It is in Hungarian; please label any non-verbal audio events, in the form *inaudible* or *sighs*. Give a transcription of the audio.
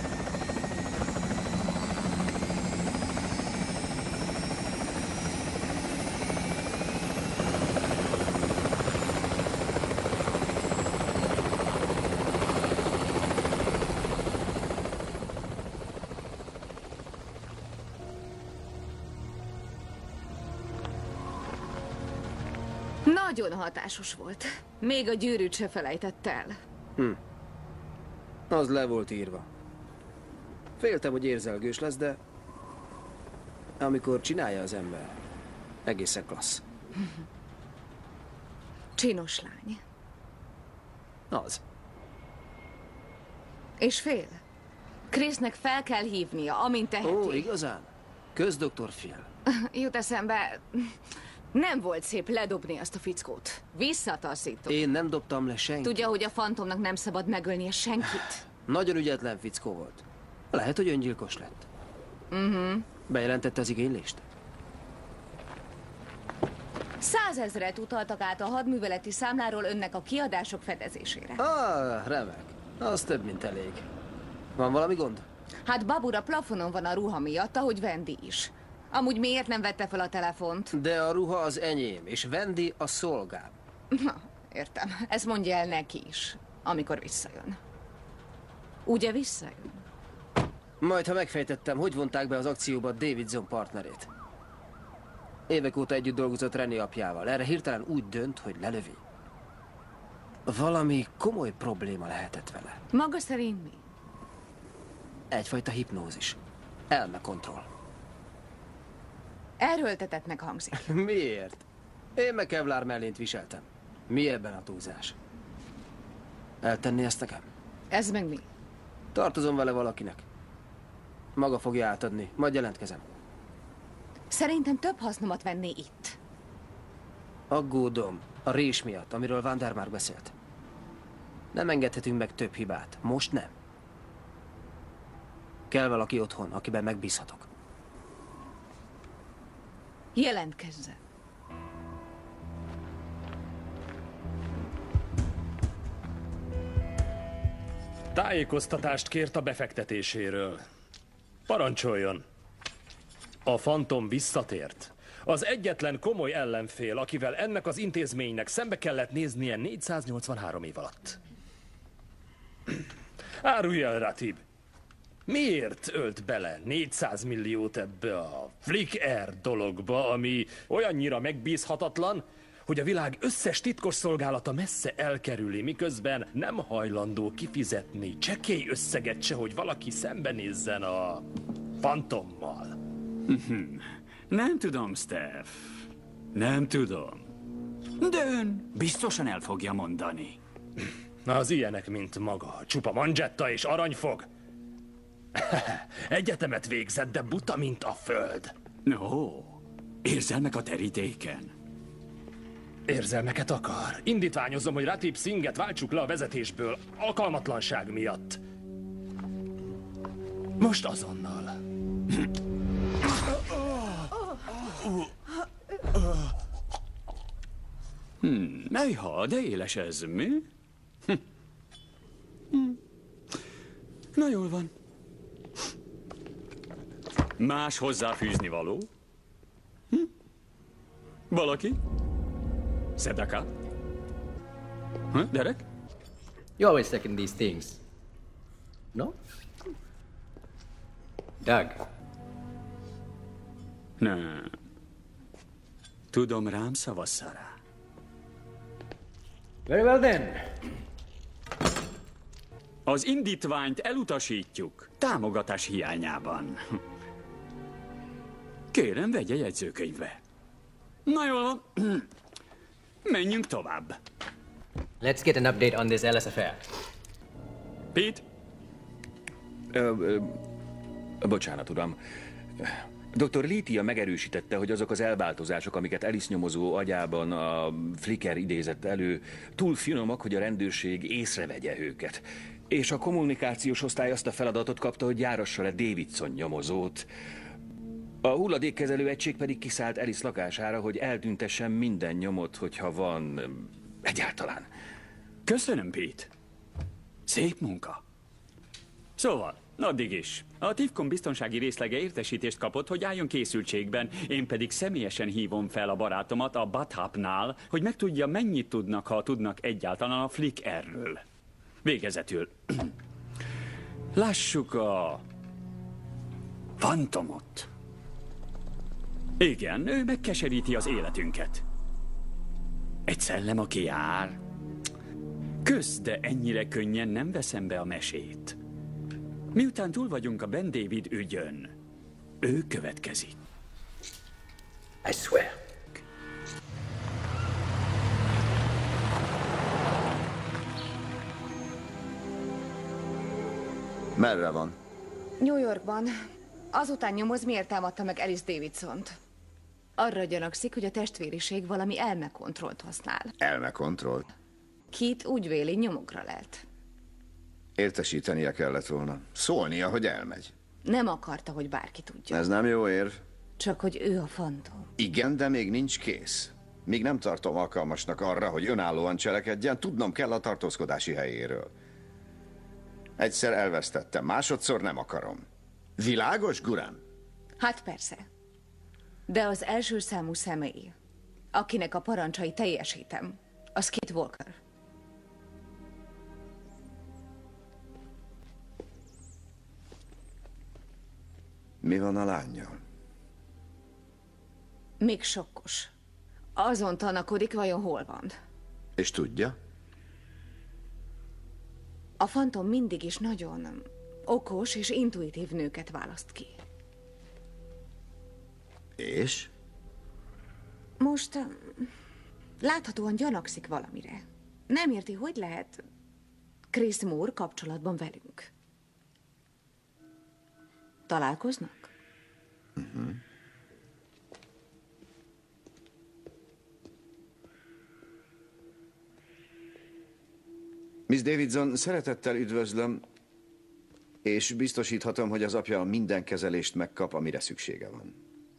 Nagyon hatásos volt. Még a gyűrűt se felejtett el. Hm. Az le volt írva. Féltem, hogy érzelgős lesz, de amikor csinálja az ember, egészen klassz. *laughs* Csinos lány. Az. És fél. Krisznek fel kell hívnia, amint teheti. Ó, igazán? Közdoktor Phil. *laughs* Jut eszembe, nem volt szép ledobni azt a fickót. Visszataszító. Én nem dobtam le senkit. Tudja, hogy a fantomnak nem szabad megölnie senkit? *sighs* Nagyon ügyetlen fickó volt. Lehet, hogy öngyilkos lett. Mhm. Bejelentette az igénylést? Százezret utaltak át a hadműveleti számláról önnek a kiadások fedezésére. Ah, remek. Az több, mint elég. Van valami gond? Hát Babura plafonon van a ruha miatt, ahogy Vendi is. Amúgy miért nem vette fel a telefont? De a ruha az enyém, és Vendi a szolgám. Na, értem. Ezt mondja el neki is, amikor visszajön. Ugye visszajön? Majd, ha megfejtettem, hogy vonták be az akcióba Davidson partnerét. Évek óta együtt dolgozott Renny apjával. Erre hirtelen úgy dönt, hogy lelövi. Valami komoly probléma lehetett vele. Maga szerint mi? Egyfajta hipnózis. Elmekontroll. Erőltetetnek hangzik. *laughs* Miért? Én meg Kevlar mellént viseltem. Mi ebben a túlzás? Eltenni ezt nekem? Ez meg mi? Tartozom vele valakinek. Maga fogja átadni, majd jelentkezem. Szerintem több hasznomat venné itt. Aggódom a rés miatt, amiről Vander már beszélt. Nem engedhetünk meg több hibát. Most nem. Kell valaki otthon, akiben megbízhatok. Jelentkezzen. Tájékoztatást kért a befektetéséről. Parancsoljon. A Fantom visszatért. Az egyetlen komoly ellenfél, akivel ennek az intézménynek szembe kellett néznie 483 év alatt. Árulj el, Ratib. Miért ölt bele 400 milliót ebbe a Flick Air dologba, ami olyannyira megbízhatatlan, hogy a világ összes titkos szolgálata messze elkerüli, miközben nem hajlandó kifizetni csekély összeget se, hogy valaki szembenézzen a fantommal. *laughs* Nem tudom, Steph. Nem tudom. De ön biztosan el fogja mondani. Az ilyenek, mint maga, csupa manzsetta és aranyfog. *coughs* Egyetemet végzett, de buta, mint a föld. No, érzelmek a terítéken. Érzelmeket akar. Indítványozom, hogy Ratib Singet váltsuk le a vezetésből alkalmatlanság miatt. Most azonnal. Hmm, nejha, de éles ez, mi? Hm. Hm. Na jól van. Más hozzáfűzni való? Hm? Valaki? Szedaka? Huh? Derek? You always second these things. No? Doug. Nem. Tudom, rám szavazzál rá. Very well then. Az indítványt elutasítjuk, támogatás hiányában. Kérem, vegye jegyzőkönyvbe. Na jól *clears throat* van. Menjünk tovább. Let's get an update on this LS affair. Pete? Ö, ö, bocsánat, uram. Dr. Lítia megerősítette, hogy azok az elváltozások, amiket Alice nyomozó agyában a Flicker idézett elő, túl finomak, hogy a rendőrség észrevegye őket. És a kommunikációs osztály azt a feladatot kapta, hogy járassa le Davidson nyomozót. A hulladékkezelő egység pedig kiszállt Alice lakására, hogy eltüntessen minden nyomot, hogyha van egyáltalán. Köszönöm, Pete. Szép munka. Szóval, addig is. A Tivkom biztonsági részlege értesítést kapott, hogy álljon készültségben, én pedig személyesen hívom fel a barátomat a Bathapnál, hogy megtudja, mennyit tudnak, ha tudnak egyáltalán a Flick erről. Végezetül. *clears throat* Lássuk a... Fantomot. Igen, ő megkeseríti az életünket. Egy szellem, aki jár. Kösz, de ennyire könnyen nem veszem be a mesét. Miután túl vagyunk a Ben David ügyön, ő következik. I swear. Merre van? New Yorkban. Azután nyomoz, miért támadta meg Alice Davidson-t. Arra gyanakszik, hogy a testvériség valami elmekontrollt használ. Elmekontroll. Kit úgy véli, nyomokra lelt. Értesítenie kellett volna. Szólnia, hogy elmegy. Nem akarta, hogy bárki tudja. Ez nem jó érv. Csak, hogy ő a fantom. Igen, de még nincs kész. Míg nem tartom alkalmasnak arra, hogy önállóan cselekedjen, tudnom kell a tartózkodási helyéről. Egyszer elvesztettem, másodszor nem akarom. Világos, Gurán? Hát persze. De az első számú személy, akinek a parancsai teljesítem, az Kit Walker. Mi van a lányjal? Még sokkos. Azon tanakodik, vajon hol van. És tudja? A fantom mindig is nagyon okos és intuitív nőket választ ki. És? Most um, láthatóan gyanakszik valamire. Nem érti, hogy lehet Chris Moore kapcsolatban velünk. Találkoznak? Uh-huh. Miss Davidson, szeretettel üdvözlöm, és biztosíthatom, hogy az apja minden kezelést megkap, amire szüksége van.